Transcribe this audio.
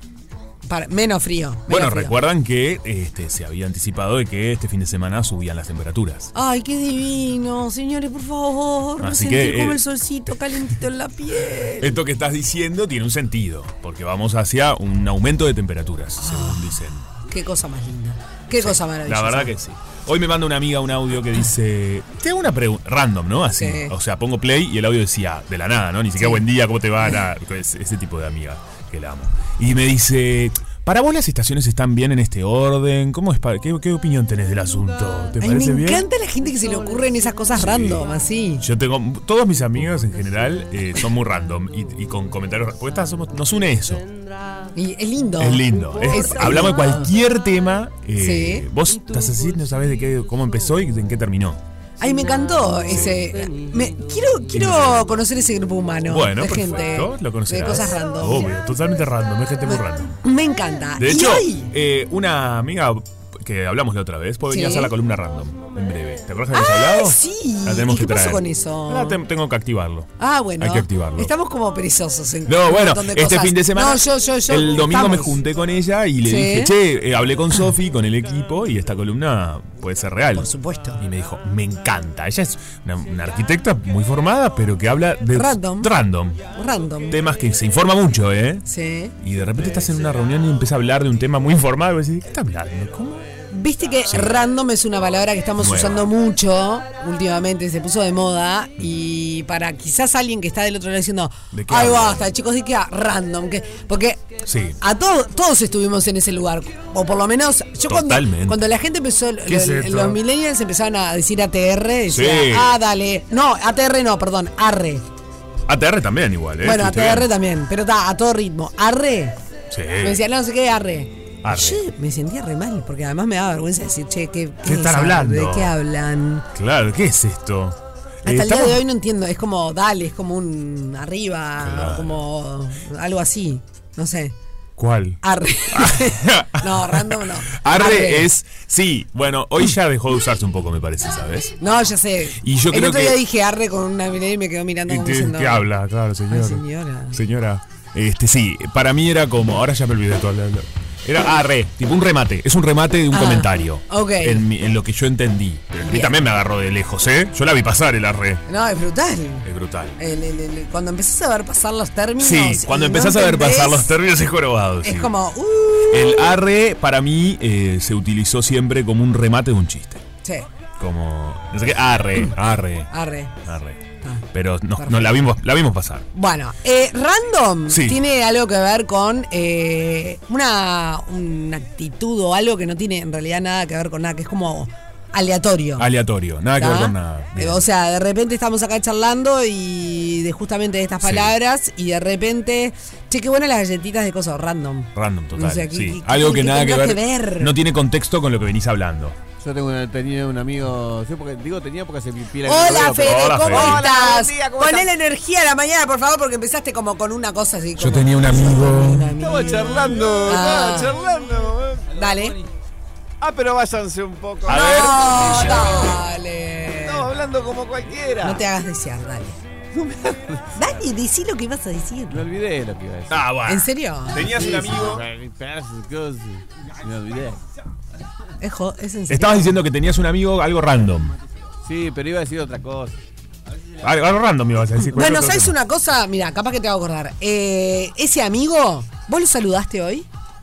Para- menos frío. menos Bueno, frío. recuerdan que este, se había anticipado de que este fin de semana subían las temperaturas. Ay, qué divino, señores, por favor. Así sentí que, como eh, el solcito calentito en la piel. Esto que estás diciendo tiene un sentido, porque vamos hacia un aumento de temperaturas, Ah. según dicen. Qué cosa más linda. Qué cosa maravillosa. La verdad que sí. Hoy me manda una amiga un audio que dice, te hago una pregunta random, ¿no? Así. Sí. O sea, pongo play y el audio decía, de la nada, ¿no? Ni siquiera Sí. buen día, ¿cómo te va? Nada. Es- ese tipo de amiga que la amo. Y me dice, ¿para vos las estaciones están bien en este orden? ¿Cómo es? pa- ¿Qué, qué opinión tenés del asunto? ¿Te Ay, me parece bien? encanta la gente que se le ocurren esas cosas random, así. Yo tengo. Todos mis amigos en general eh, son muy random y, y con comentarios. Porque estas somos, nos une eso. Y es lindo. Es lindo. Es- Es- hablamos de cualquier tema. eh, Sí. Vos estás así, no sabés de qué, cómo empezó y en qué terminó. Ay, me encantó ese. me- quiero quiero conocer ese grupo humano. bueno, de perfecto. gente. lo conocerás. De cosas random. Obvio, totalmente random. Es gente muy random. Me encanta. De y hecho, hoy, eh, una amiga que hablamos la otra vez puede venir a Sí. hacer la columna random en breve. ¿Te acuerdas que habíamos Ah, hablado? sí. La tenemos ¿Y qué que pasó traer. con eso? La te- tengo que activarlo. Ah, bueno. Hay que activarlo. Estamos como perezosos. En No, un bueno, montón de este cosas. fin de semana. No, yo, yo, yo. El domingo me estamos. junté con ella y le Sí. dije, che, eh, hablé con Sofi, con el equipo, y esta columna puede ser real. Por supuesto. Y me dijo, me encanta. Ella es una, una arquitecta muy formada, pero que habla de Random. random. Random. Temas que se informa mucho, ¿eh? Sí. Y de repente estás en una reunión y empieza a hablar de un tema muy informado y vos decís, ¿qué está hablando? ¿Cómo? Viste que random es una palabra que estamos Nueva. usando mucho últimamente, se puso de moda y para quizás alguien que está del otro lado diciendo, ¿De qué ay hablan?" basta, chicos, ¿de qué ha- random? que Porque Sí. a todos todos estuvimos en ese lugar, o por lo menos yo cuando, Totalmente. cuando la gente empezó, lo- es lo- esto? los millennials empezaron a decir ATR, decía, Sí. ah, dale, no, ATR no, perdón, arre. ATR también igual, ¿eh? E. Bueno, a Estuviste TR bien. también, pero está a todo ritmo. Arre. Sí. Me decía, no sé qué, arre. Arre. E". Yo me sentía re mal, porque además me daba vergüenza decir, che, ¿qué, E. ¿Qué están esa- hablando? Eh, ¿De qué hablan? Claro, ¿qué es esto? Hasta el día de hoy no entiendo, es como dale, es como un arriba, Claro. como algo así, no sé. ¿Cuál? Arre. no, random no. Arre, es. Sí, bueno, hoy ya dejó de usarse un poco, me parece, ¿sabes? No, ya sé. Y yo el creo otro que- día dije arre con una mirada y me quedó mirando Y como te- diciendo. te habla? Claro, señora. Ay, señora. Señora. Este, sí, para mí era como. Ahora ya me olvidé todo. lo- lo- Era ah, re, tipo un remate. Es un remate de un Ah, comentario. ok. En, mi- en lo que yo entendí. Pero a mí Bien. también me agarró de lejos, ¿eh? Yo la vi pasar el arre. No, es brutal. Es brutal. El- el- el- cuando empezás a ver pasar los términos. Sí, y cuando no empezás a ver entendés, pasar los términos es jorobado. Es sí. como. Uh, El arre para mí eh, se utilizó siempre como un remate de un chiste. che, Como. No sé qué. Arre, arre. arre. Arre. Ah. Pero nos- Perfecto. nos la vimos, la vimos pasar. Bueno, eh, random Sí. tiene algo que ver con eh, una, una actitud o algo que no tiene en realidad nada que ver con nada, que es como aleatorio. Aleatorio, nada que ver ¿tá? con nada. Bien. Eh, O sea, de repente estamos acá charlando y de justamente de estas Sí. palabras y de repente, che, qué buenas las galletitas de cosas random. Random, total. O sea, ¿qué- sí. qué- Algo que qué- qué nada que tendrá ver, que ver? No tiene contexto con lo que venís hablando. Yo tengo una- tenía un amigo. ¿sí? Porque, digo, tenía porque se me pira el Hola, cabello, pero- Fede, hola, ¿cómo Fede. Hola, buen estás? día, ¿cómo Ponle estás? la energía a la mañana, por favor, porque empezaste como con una cosa así. como- tenía un amigo. Un amigo. Estaba charlando, Ah. estaba charlando. ¿eh? Dale. Ah, pero váyanse un poco. A ver. No, dale. Estamos hablando como cualquiera. No te hagas desear, dale. Dale, decí lo que vas a decir. Me olvidé lo que iba a decir. Ah, bueno. ¿En serio? Tenías un amigo. Me olvidé. Es, jo- es en serio. Estabas diciendo que tenías un amigo algo random. Sí, pero iba a decir otra cosa. Algo, algo random me ibas a decir. Bueno, ¿sabes es una cosa? Mira, capaz que te va a acordar. Eh, ese amigo, ¿vos lo saludaste hoy?